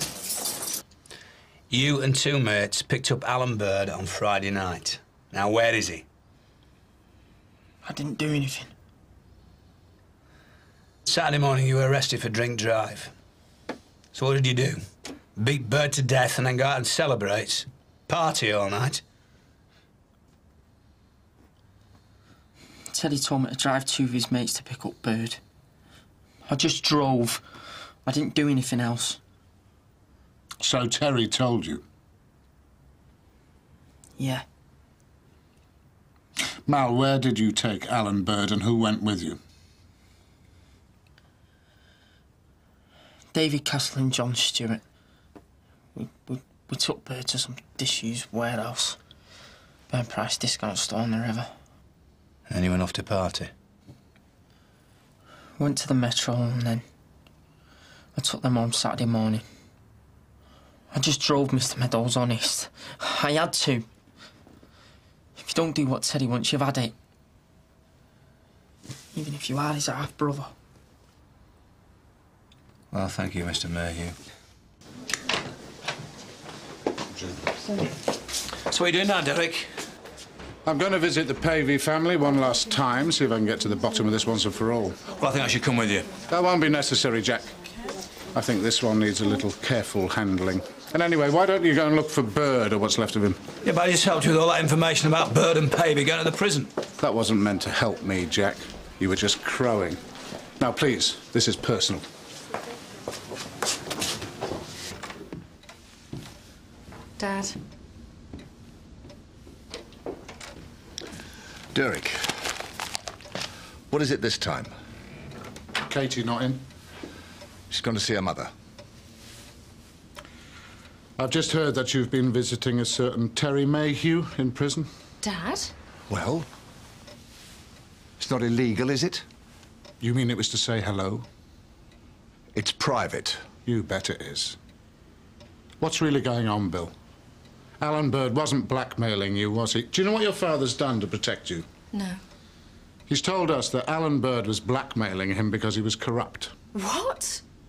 You and two mates picked up Alan Bird on Friday night. Now, where is he? I didn't do anything. Saturday morning, you were arrested for drink drive. So what did you do? Beat Bird to death and then go out and celebrate? Party all night? Terry told me to drive two of his mates to pick up Bird. I just drove. I didn't do anything else. So Terry told you? Yeah. Mal, where did you take Alan Bird and who went with you? David Castle and John Stewart. We, we, we took Bird to some disused warehouse. Burn price discount store on the river. And then you went off to party? Went to the metro and then I took them home Saturday morning. I just drove Mr. Meadows honest. I had to. If you don't do what Terry wants, you've had it. Even if you are his half brother. Well, thank you, Mr. Mayhew. So what are you doing now, Derek? I'm going to visit the Pavey family one last time, see if I can get to the bottom of this once and for all. Well, I think I should come with you. That won't be necessary, Jack. I think this one needs a little careful handling. And anyway, why don't you go and look for Bird or what's left of him? Yeah, but I just helped you with all that information about Bird and Pavey going to the prison. That wasn't meant to help me, Jack. You were just crowing. Now, please, this is personal. Dad. Derek, what is it this time? Katie not in? She's gone to see her mother. I've just heard that you've been visiting a certain Terry Mayhew in prison. Dad? Well, it's not illegal, is it? You mean it was to say hello? It's private. You bet it is. What's really going on, Bill? Alan Bird wasn't blackmailing you, was he? Do you know what your father's done to protect you? No. He's told us that Alan Bird was blackmailing him because he was corrupt. What?